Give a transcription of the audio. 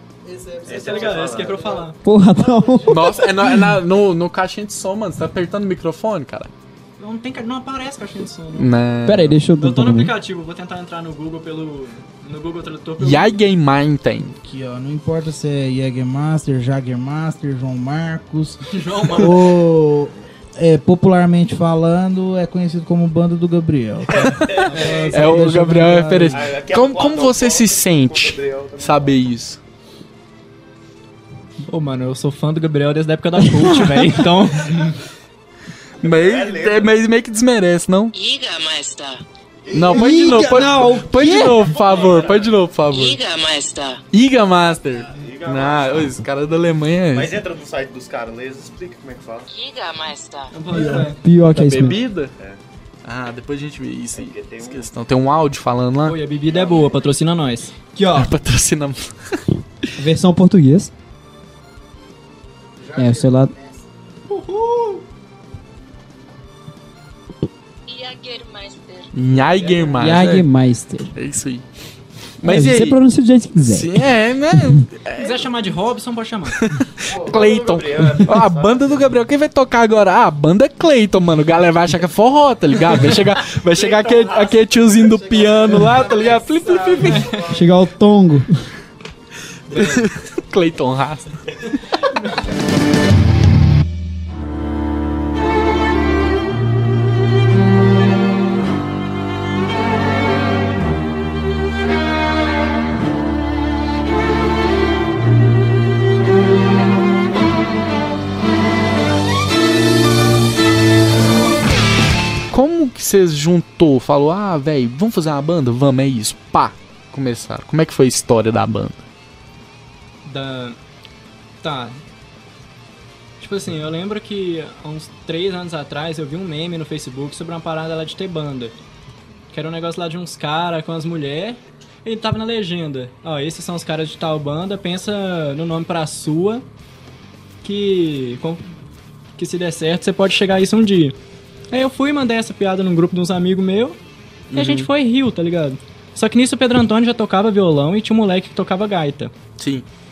Esse é legal, esse que é pra eu falar. Porra, não. Nossa, é, na- é na- no, no caixinha de som, mano. Você tá apertando o microfone, cara. Né. Não, tem, ca- não aparece caixinha de som. Não. tá Não. Pera aí, deixa eu um Eu tô tentar. no também. aplicativo, vou tentar entrar no Google pelo. no Google Tradutor pelo. Jagermeister. Aqui, ó, não importa se é Jägermaster, Jagermaster, João Marcos, João, mano. ou é, popularmente falando, é conhecido como Banda do Gabriel. É o Deixa eu Gabriel ver. Referência. Ah, aqui é Como, o como Platão, você se sente Gabriel também. saber isso? Ô, mano, eu sou fã do Gabriel desde a época da Cult, velho. Então. Meio, é, mas meio que desmerece, não? Jägermeister, Não, põe de Iga- novo. Põe, não, põe de novo, por favor. Põe de novo, por favor. Jägermeister, Iga Master. Liga lá. Ah, os caras da Alemanha. é Mas entra no site dos caras, lê, explica como é que fala. Jägermeister, Pior Tá que é isso mesmo. Bebida? Ah, depois a gente vê isso aí. Porque tem um- Essa questão. Tem um áudio falando lá. Oi, a bebida é boa, patrocina nós. Aqui, ó. Patrocina. Versão portuguesa. É, o celular. Ah, Jägermeister. Jagermeister. Jägermeister. É isso aí. Mas é, e Você aí? pronuncia do jeito que quiser. Sim, é, né? Se quiser chamar de Robson, pode chamar. Clayton. Gabriel é Ó, a banda do Gabriel, quem vai tocar agora? Ah, a banda é Clayton, mano. O galera vai achar que é forró, tá ligado? Vai chegar, vai chegar aquele, aquele tiozinho do piano lá, tá ligado? Flip, flip, flip, flip. Chegar o tongo. Clayton Rasta. Como que vocês juntou? Falou, ah, velho, vamos fazer uma banda? Vamos, é isso. Pá, começaram. Como é que foi a história da banda? Da. Tá. Tipo assim, eu lembro que há uns três anos atrás eu vi um meme no Facebook sobre uma parada lá de ter banda. Que era um negócio lá de uns caras com as mulheres. E tava na legenda. Ó, esses são os caras de tal banda, pensa no nome pra sua. Que. com- que se der certo, você pode chegar a isso um dia. Aí eu fui e mandei essa piada num grupo de uns amigos meu. E a gente foi e riu, tá ligado? Só que nisso o Pedro Antônio já tocava violão e tinha um moleque que tocava gaita. Sim.